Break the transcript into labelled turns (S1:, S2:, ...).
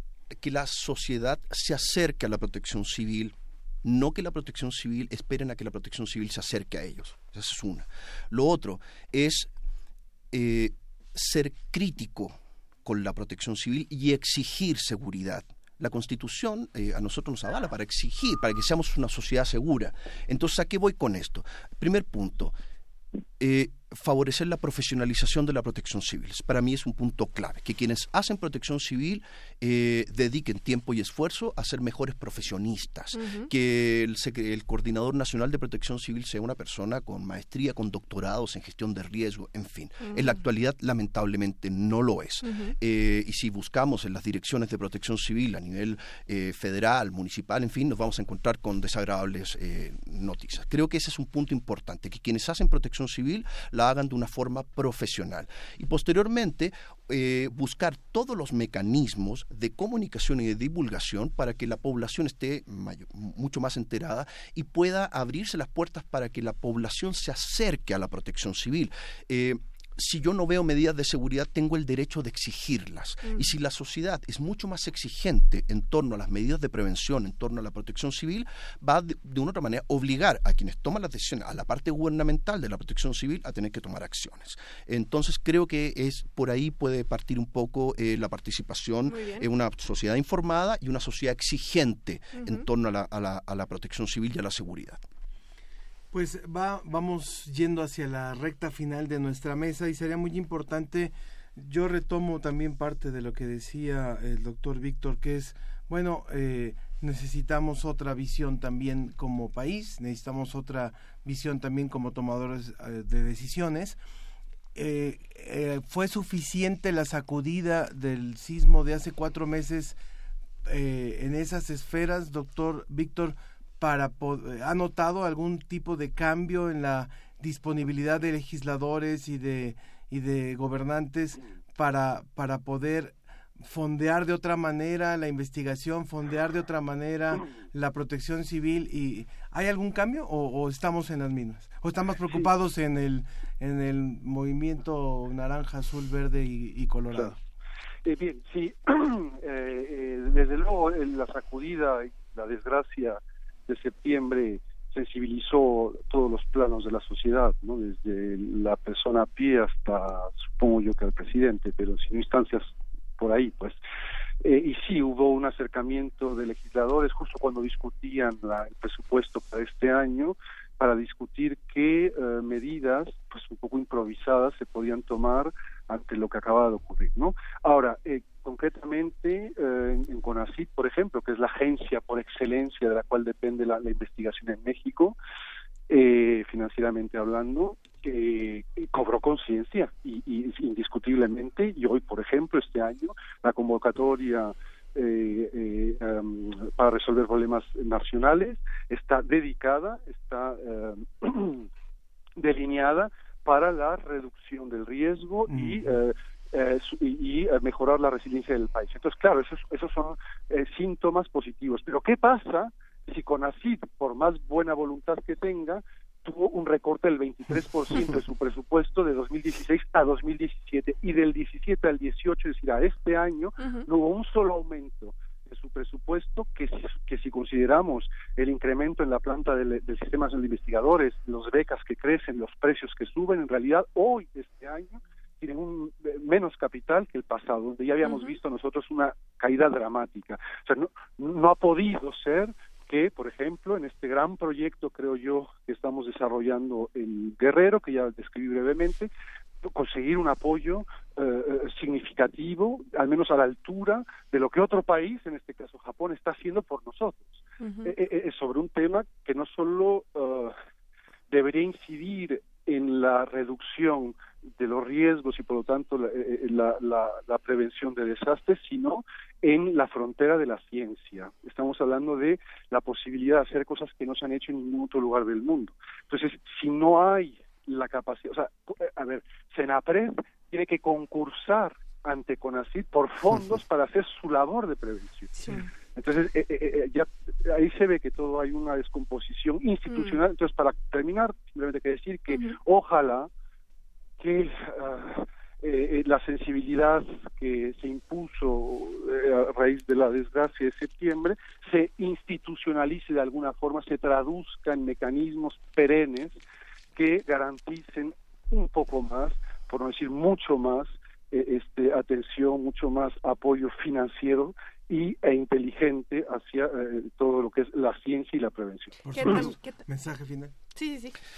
S1: que la sociedad se acerque a la protección civil, no que la protección civil esperen a que la protección civil se acerque a ellos. Esa es una. Lo otro es ser crítico con la protección civil y exigir seguridad la Constitución eh, a nosotros nos avala para exigir, para que seamos una sociedad segura. Entonces, ¿a qué voy con esto? Primer punto, eh, favorecer la profesionalización de la protección civil. Para mí es un punto clave, que quienes hacen protección civil eh, dediquen tiempo y esfuerzo a ser mejores profesionistas, que el, coordinador nacional de protección civil sea una persona con maestría, con doctorados en gestión de riesgo, en fin. En la actualidad lamentablemente no lo es. Eh, y si buscamos en las direcciones de protección civil a nivel eh, federal, municipal, en fin, nos vamos a encontrar con desagradables noticias. Creo que ese es un punto importante, que quienes hacen protección civil la hagan de una forma profesional. Y posteriormente, eh, buscar todos los mecanismos de comunicación y de divulgación para que la población esté mucho más enterada y pueda abrirse las puertas para que la población se acerque a la protección civil. Eh, si yo no veo medidas de seguridad, tengo el derecho de exigirlas. Y si la sociedad es mucho más exigente en torno a las medidas de prevención, en torno a la protección civil, va de, una otra manera obligar a quienes toman las decisiones, a la parte gubernamental de la protección civil, a tener que tomar acciones. Entonces creo que es por ahí puede partir un poco eh, la participación en una sociedad informada y una sociedad exigente en torno a la protección civil y a la seguridad.
S2: Pues va, vamos yendo hacia la recta final de nuestra mesa y sería muy importante, yo retomo también parte de lo que decía el doctor Víctor, que es, bueno, eh, necesitamos otra visión también como país, necesitamos otra visión también como tomadores eh, de decisiones. Eh, ¿Fue suficiente la sacudida del sismo de hace cuatro meses en esas esferas, doctor Víctor? Para ha notado algún tipo de cambio en la disponibilidad de legisladores y de y de gobernantes para para poder fondear de otra manera la investigación, fondear de otra manera la protección civil y ¿hay algún cambio o, estamos en las mismas? ¿O estamos preocupados en el en el movimiento naranja, azul, verde y, colorado?
S3: Eh, bien, sí, eh, eh, desde luego la sacudida la desgracia de septiembre sensibilizó todos los planos de la sociedad, ¿no? desde la persona a pie hasta, supongo yo que al presidente, pero sin instancias por ahí, pues. Eh, y sí, hubo un acercamiento de legisladores justo cuando discutían el presupuesto para este año, para discutir qué eh, medidas, pues un poco improvisadas, se podían tomar ante lo que acaba de ocurrir, ¿no? Ahora, eh, concretamente eh, en, CONACYT, por ejemplo, que es la agencia por excelencia de la cual depende la, investigación en México, eh, financieramente hablando, cobró conciencia y, indiscutiblemente, y hoy, por ejemplo, este año, la convocatoria eh, em, para resolver problemas nacionales está dedicada, está delineada para la reducción del riesgo y eh, eh, y, eh, mejorar la resiliencia del país. Entonces, claro, esos, esos son síntomas positivos. Pero ¿qué pasa si con CONACID, por más buena voluntad que tenga, tuvo un recorte del 23% de su presupuesto de 2016 a 2017 y del 17 al 18, es decir, a este año, no hubo un solo aumento de su presupuesto que si, que si consideramos el incremento en la planta del, del sistema de investigadores, los becas que crecen, los precios que suben, en realidad hoy, este año, tienen un, eh, menos capital que el pasado, donde ya habíamos visto nosotros una caída dramática. O sea, no, no ha podido ser que, por ejemplo, en este gran proyecto, creo yo, que estamos desarrollando en Guerrero, que ya describí brevemente, conseguir un apoyo eh, eh, significativo, al menos a la altura de lo que otro país, en este caso Japón, está haciendo por nosotros. Es sobre un tema que no solo debería incidir en la reducción de los riesgos y por lo tanto la, eh, eh, la, prevención de desastres, sino en la frontera de la ciencia. Estamos hablando de la posibilidad de hacer cosas que no se han hecho en ningún otro lugar del mundo. Entonces, si no hay la capacidad, o sea, a ver, Senapred tiene que concursar ante CONACYT por fondos para hacer su labor de prevención. Entonces, eh, ya ahí se ve que todo hay una descomposición institucional. Mm. Entonces, para terminar, simplemente hay que decir que ojalá que ah, eh, eh, la sensibilidad que se impuso eh, a raíz de la desgracia de septiembre se institucionalice de alguna forma, se traduzca en mecanismos perennes que garanticen un poco más, por no decir mucho más, eh, este, atención, mucho más apoyo financiero y, e inteligente hacia eh, todo lo que es la ciencia y la prevención.
S2: Mensaje final.
S4: Sí, sí, sí.